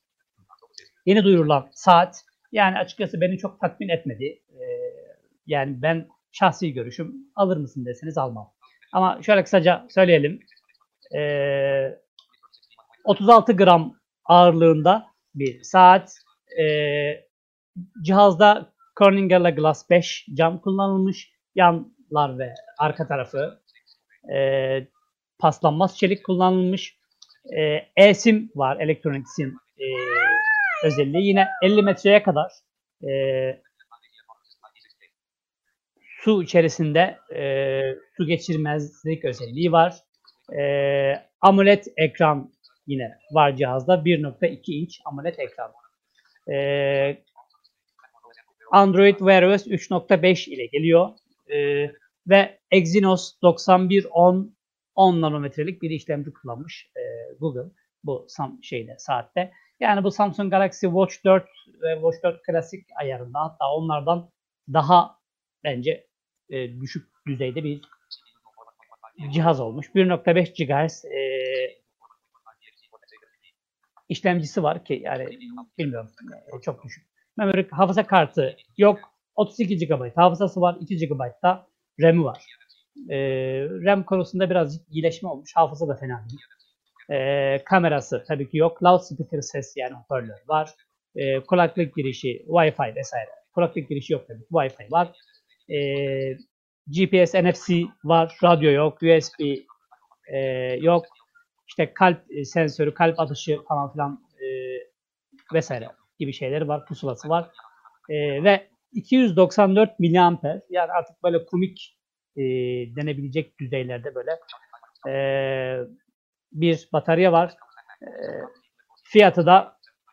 yeni duyurulan saat. Yani açıkçası beni çok tatmin etmedi. Ee, yani ben şahsi görüşüm alır mısın deseniz almam. Ama şöyle kısaca söyleyelim. Ee, 36 gram ağırlığında bir saat. Ee, cihazda Corning'la Glass 5 cam kullanılmış. Yanlar ve arka tarafı e, paslanmaz çelik kullanılmış. E, e-sim var, elektronik sim e, özelliği. Yine 50 metreye kadar e, su içerisinde e, su geçirmezlik özelliği var. E, AMOLED ekran yine var cihazda. 1.2 inç AMOLED ekran. E, Android Wear OS 3.5 ile geliyor. E, ve Exynos 9110 10 nanometrelik bir işlemci kullanmış e, Google bu sam şeyde saatte. Yani bu Samsung Galaxy Watch 4 ve Watch 4 klasik ayarında hatta onlardan daha bence e, düşük düzeyde bir cihaz olmuş. 1.5 GHz e, işlemcisi var ki yani bilmiyorum e, çok düşük. Memory hafıza kartı yok. 32 GB hafızası var. 2 GB da RAM'i var. E, RAM konusunda birazcık iyileşme olmuş. Hafıza da fena değil. E, kamerası tabii ki yok. Loudspeaker ses yani hoparlör var. E, kulaklık girişi, Wi-Fi vesaire. Kulaklık girişi yok tabii. Wi-Fi var. E, GPS, NFC var. Radyo yok. USB e, yok. İşte kalp e, sensörü, kalp atışı falan filan e, vesaire gibi şeyleri var. Pusulası var. E, ve 294 miliamper yani artık böyle komik e, denebilecek düzeylerde böyle e, bir batarya var. E, fiyatı da